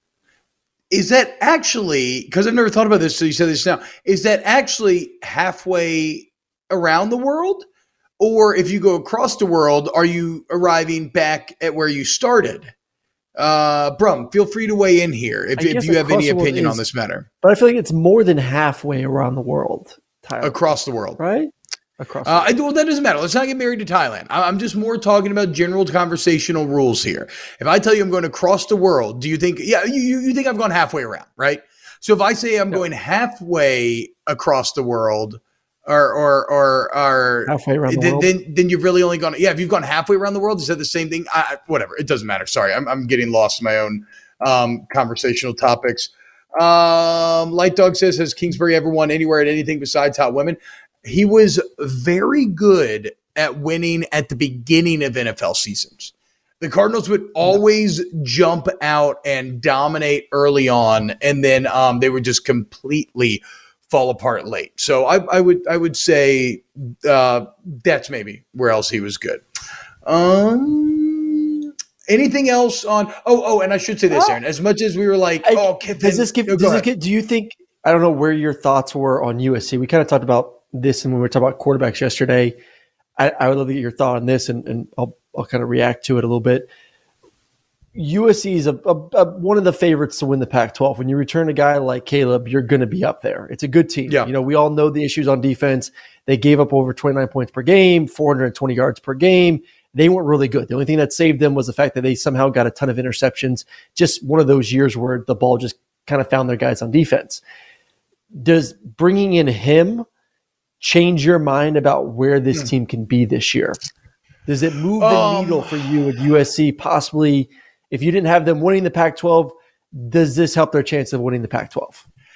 is that actually because I've never thought about this? So you said this now. Is that actually halfway around the world? Or if you go across the world, are you arriving back at where you started? Uh, Brum, feel free to weigh in here if, if you have any opinion is, on this matter. But I feel like it's more than halfway around the world. Tyler. Across the world. Right? across. Uh, I, well, that doesn't matter. Let's not get married to Thailand. I, I'm just more talking about general conversational rules here. If I tell you I'm going across the world, do you think? Yeah, you you, you think I've gone halfway around, right? So if I say I'm going halfway across the world, or or or or halfway around the then, world. then then you've really only gone. Yeah, if you've gone halfway around the world, is that the same thing? I, whatever. It doesn't matter. Sorry, I'm I'm getting lost in my own um, conversational topics. Um, Light Dog says, has Kingsbury ever won anywhere at anything besides Hot Women? He was very good at winning at the beginning of NFL seasons. The Cardinals would always jump out and dominate early on, and then um, they would just completely fall apart late. So I, I would I would say uh, that's maybe where else he was good. Um, anything else on? Oh, oh, and I should say this, Aaron. As much as we were like, I- oh, Kiffin, does this give? Oh, go Does this get? Do you think? I don't know where your thoughts were on USC. We kind of talked about this, and when we were talking about quarterbacks yesterday. I, I would love to get your thought on this, and, and I'll I'll kind of react to it a little bit. USC is a, a, a- one of the favorites to win the Pac-12. When you return a guy like Caleb, you're going to be up there. It's a good team. Yeah. You know, we all know the issues on defense. They gave up over 29 points per game, 420 yards per game. They weren't really good. The only thing that saved them was the fact that they somehow got a ton of interceptions. Just one of those years where the ball just kind of found their guys on defense. Does bringing in him change your mind about where this team can be this year? Does it move the Um, needle for you at USC? Possibly, if you didn't have them winning the Pac 12, does this help their chance of winning the Pac 12?